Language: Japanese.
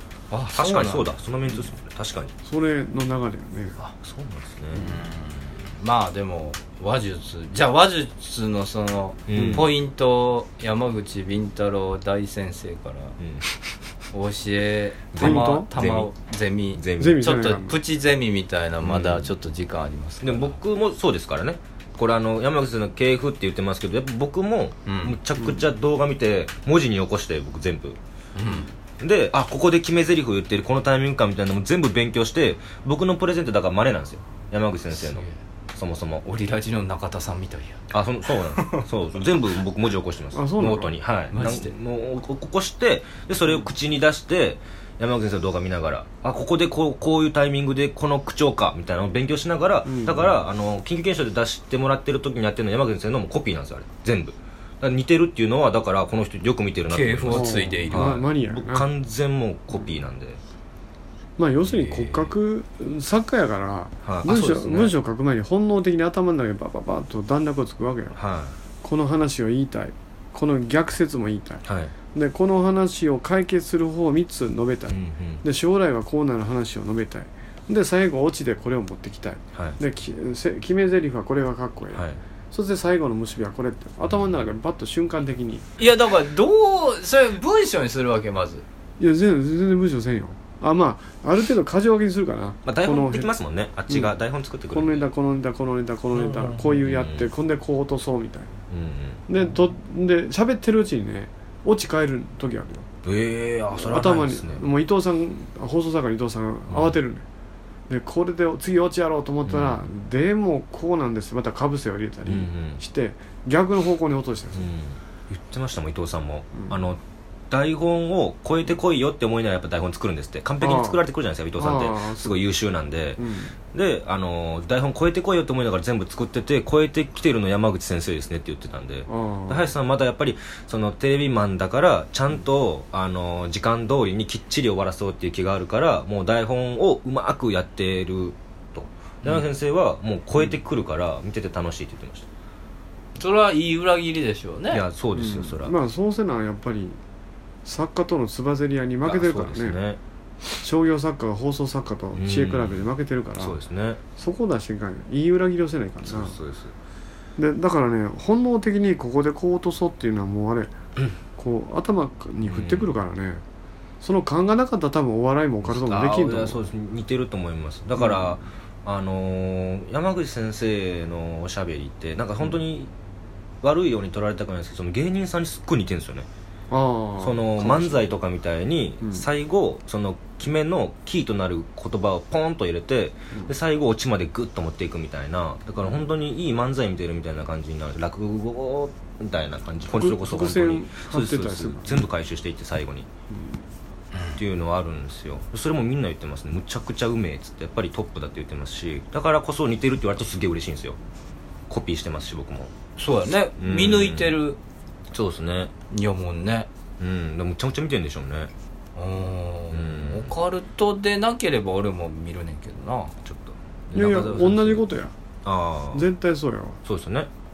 あ確かにそうだそのメンツですもんね確かにそれの流れよねあそうなんですねまあでも話術じゃあ話術のその、うんポイントを山口敏太郎大先生からお教えポイントたまゼミうん全ゼ部ミちょっとプチゼミみたいなまだちょっと時間ありますでも僕もそうですからねこれあの山口さんの系譜って言ってますけどやっぱ僕もうんむちゃくちゃ動画見て文字に起こして僕全部であここで決め台詞言ってるこのタイミングかみたいなのも全部勉強して僕のプレゼントだからマネなんですよ山口先生のすげえそもそもオリラジの中田さんみたいやあそのそうなんですそう そう全部僕文字起こしてますあそうなのノートにはいマジでなんもう起こしてでそれを口に出して山口先生の動画見ながらあここでこうこういうタイミングでこの口調かみたいなのを勉強しながら、うんだからあの緊急検証で出してもらってる時にやってるの山口先生のもうコピーなんですよあれ全部だから似てるっていうのはだからこの人よく見てるなって系思譜いまをす継いでいるまあマニアやな僕完全もうコピーなんでまあ要するに骨格、作家やから、はい文あそう章ですね文章書く前に本能的に頭の中にバババッと段落をつくわけよはこの話を言いたいこの逆説も言いたいいはい、でこの話を解決する方を3つ述べたい、うんうんで将来はこうなる話を述べたいで最後オチでこれを持ってきたいはいできせ決め台詞はこれがかっこいい、はいそして最後の結びはこれって頭の中でパッと瞬間的にいやだからどうそれ文章にするわけまずいや全然全然文章せんよあまあある程度箇条書きにするかな、まあ、台こ本のできますもんねあっちが台本作ってくこれのるネタこのネタこのネタこのネタこういうやってこんでこう落とそうみたいうんなでとで喋ってるうちにねオチ変える時あるようん、ええあそれはな頭いでにすねもう伊藤さん放送作家の伊藤さん慌てるね、でこれで次落ちやろうと思ったら、でもこうなんですまたかぶせを入れたうんうりんして、逆の方向に落としてるんですよ、言ってましたもん伊藤さんも、うんあの台本を超えてこいよって思いながらやっぱ台本作るんですって完璧に作られてくるじゃないですか伊藤さんあっあてすごい優秀なんでう、んであの台本超えてこいよって思いながら全部作ってて超えてきてるの山口先生ですねって言ってたんあでであ林さんはまだやっぱりそのテレビマンだからちゃんとあの時間通りにきっちり終わらそうっていう気があるからもう台本をうまくやってると山口先生はもう超えてくるから見てて楽しいって言ってましそれはいい裏切りでしょうた、ねいやそうですよ、それは、まあそうせなやっぱり作家とのつばぜり合いに負けてるからあそうですねね商業作家が放送作家と知恵比べで負けてるから、そうですねそこを出していかんよいい裏切りをせないからそうなですそうですでだからね本能的にここでこう落とそうっていうのはもうあれ、こう頭に降ってくるからね、その勘がなかったら多分お笑いもオカルトもできんとあいや思そううです似てると思いますだから、あのー山口先生のおしゃべりってなんか本当に悪いように取られたくないんですけどその芸人さんにすっごい似てるんですよねああその漫才とかみたいにうん最後その決めのキーとなる言葉をポンと入れてうんで最後オチまでグッと持っていくみたいなだから本当にいい漫才見てるみたいな感じになる落語みたいな感じこれこそ本当に伏線張ってそうたりですすそうるです全部回収していって最後にっていうのはあるんですよそれもみんな言ってますねむちゃくちゃうめえっつってやっぱりトップだって言ってますしだからこそ似てるって言われるとすげえ嬉しいんですよコピーしてますし僕もそうやねうん見抜いてるそうですねやもんねうんでもむちゃくちゃ見てるんでしょうねううんんオカルトでなければ俺も見るねんけどなちょっといやいや中澤先生同じことやああ絶対そうやわそうですよね